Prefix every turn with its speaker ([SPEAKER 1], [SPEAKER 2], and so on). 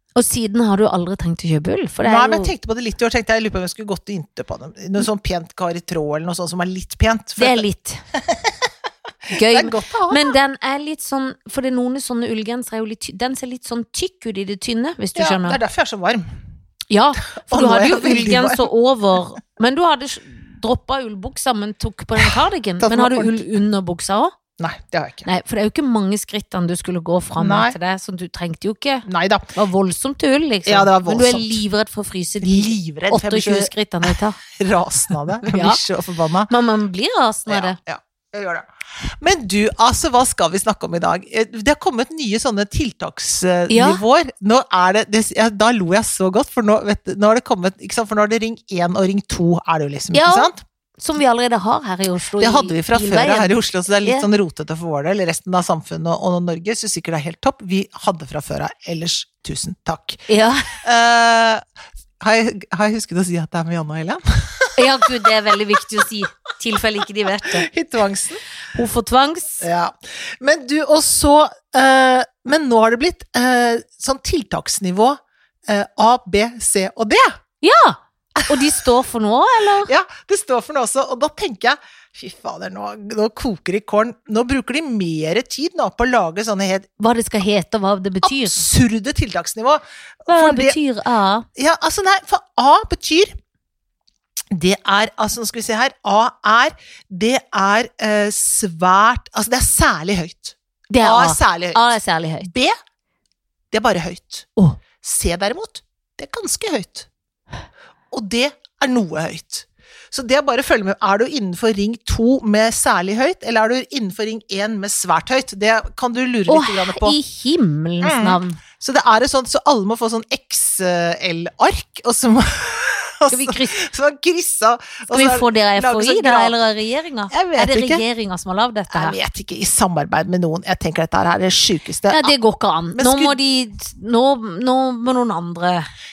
[SPEAKER 1] Og siden har du aldri trengt å kjøpe ull, for det
[SPEAKER 2] Nei,
[SPEAKER 1] er
[SPEAKER 2] men jeg
[SPEAKER 1] jo
[SPEAKER 2] tenkte på det litt i år. Tenkte jeg, jeg lurer på om jeg skulle gått og inntil på dem. Noe sånn pent kar i tråd, eller noe sånt som er litt pent. For
[SPEAKER 1] Det er
[SPEAKER 2] at-
[SPEAKER 1] litt
[SPEAKER 2] det
[SPEAKER 1] gøy.
[SPEAKER 2] er godt å ha.
[SPEAKER 1] Men den er litt sånn For det er noen sånne ullgensere er jo litt ty- Den ser litt sånn tykk ut i det tynne, hvis du
[SPEAKER 2] Ja, det
[SPEAKER 1] skjønner.
[SPEAKER 2] er derfor jeg er så varm.
[SPEAKER 1] Ja,
[SPEAKER 2] Og
[SPEAKER 1] for du
[SPEAKER 2] nå er
[SPEAKER 1] hadde jo
[SPEAKER 2] jeg veldig
[SPEAKER 1] ullgenser over Men du hadde droppa ullbuksa, men tok på den cardigan.
[SPEAKER 2] Tatt
[SPEAKER 1] Men
[SPEAKER 2] meg
[SPEAKER 1] har du ull
[SPEAKER 2] ordentlig.
[SPEAKER 1] under buksa òg?
[SPEAKER 2] Nei, det har jeg ikke.
[SPEAKER 1] Nei, for det er jo ikke mange skrittene du skulle gå fra med
[SPEAKER 2] Nei.
[SPEAKER 1] til det, så du trengte jo ikke
[SPEAKER 2] Nei da.
[SPEAKER 1] Det var voldsomt ull, liksom.
[SPEAKER 2] Ja, det var
[SPEAKER 1] Men du er
[SPEAKER 2] voldsomt.
[SPEAKER 1] livredd for å fryse de
[SPEAKER 2] Livredd. for Jeg
[SPEAKER 1] 28
[SPEAKER 2] blir
[SPEAKER 1] skrittene du tar.
[SPEAKER 2] så rasende av det. Jeg
[SPEAKER 1] Ja.
[SPEAKER 2] blir så forbanna.
[SPEAKER 1] Men man blir rasende av det.
[SPEAKER 2] Ja, ja, jeg gjør det. Men du, altså, hva skal vi snakke om i dag? Eh, Det har kommet nye sånne
[SPEAKER 1] Ja.
[SPEAKER 2] tiltaksnivåer. Nå er det, det ja, Da lo jeg så godt, for nå, vet, du, nå har det kommet ikke sant? For nå er det Ring 1 og Ring 2, er det jo liksom,
[SPEAKER 1] Ja.
[SPEAKER 2] ikke sant?
[SPEAKER 1] Som vi allerede har her i Oslo.
[SPEAKER 2] Det hadde vi fra før av her i Oslo, så det er litt
[SPEAKER 1] Ja.
[SPEAKER 2] sånn rotete for vår del. Resten av samfunnet og, og Norge syns sikkert det er helt topp. Vi hadde fra før av. Ellers, tusen takk.
[SPEAKER 1] Ja.
[SPEAKER 2] Eh, har, jeg, har jeg husket å si at det er med Janne og Helen?
[SPEAKER 1] ja, gud, det er veldig viktig å si. I tilfelle ikke de vet det.
[SPEAKER 2] I tvangsen.
[SPEAKER 1] Hun får tvangs.
[SPEAKER 2] Ja. Men du, og så eh, Men nå har det blitt eh, sånn tiltaksnivå eh, A, B, C og D.
[SPEAKER 1] Ja! Og de står for noe, eller?
[SPEAKER 2] Ja, det står for noe også, og da tenker jeg Fy fader, nå, nå koker det i korn. Nå bruker de mer tid nå på å lage sånne helt
[SPEAKER 1] Hva det skal hete, og hva det betyr.
[SPEAKER 2] absurde tiltaksnivå.
[SPEAKER 1] Hva
[SPEAKER 2] for
[SPEAKER 1] det betyr A?
[SPEAKER 2] Ja, altså nei, for A betyr det er, altså nå skal vi se her, A er, det er eh, svært, altså det er særlig høyt.
[SPEAKER 1] Det er
[SPEAKER 2] A
[SPEAKER 1] A.
[SPEAKER 2] er særlig høyt.
[SPEAKER 1] A er særlig høyt.
[SPEAKER 2] B, det er bare høyt.
[SPEAKER 1] Åh.
[SPEAKER 2] C derimot, det er ganske høyt. Og det er noe høyt. Så det er bare å følge med. Er du innenfor ring 2 med særlig høyt, eller er du innenfor ring 1 med svært høyt? Det kan du lure
[SPEAKER 1] Å,
[SPEAKER 2] litt grann på.
[SPEAKER 1] i himmelens
[SPEAKER 2] Mm.
[SPEAKER 1] navn.
[SPEAKER 2] Så det er et sånt, så alle må få sånn XL-ark, og så må og
[SPEAKER 1] Skal vi,
[SPEAKER 2] så-
[SPEAKER 1] krysse,
[SPEAKER 2] så han kryssa og
[SPEAKER 1] skal vi
[SPEAKER 2] så er-
[SPEAKER 1] få det av
[SPEAKER 2] lage
[SPEAKER 1] FHI,
[SPEAKER 2] Altså, sånn
[SPEAKER 1] da,
[SPEAKER 2] graf.
[SPEAKER 1] eller av regjeringa?
[SPEAKER 2] Jeg vet
[SPEAKER 1] Er det
[SPEAKER 2] ikke.
[SPEAKER 1] regjeringa som har lagd dette
[SPEAKER 2] Jeg
[SPEAKER 1] her?
[SPEAKER 2] vet ikke. I samarbeid med noen. Jeg tenker dette her er det sjukeste.
[SPEAKER 1] Nei, det går ikke an.
[SPEAKER 2] Men
[SPEAKER 1] Nå
[SPEAKER 2] skulle-
[SPEAKER 1] må de Nå, nå må noen andre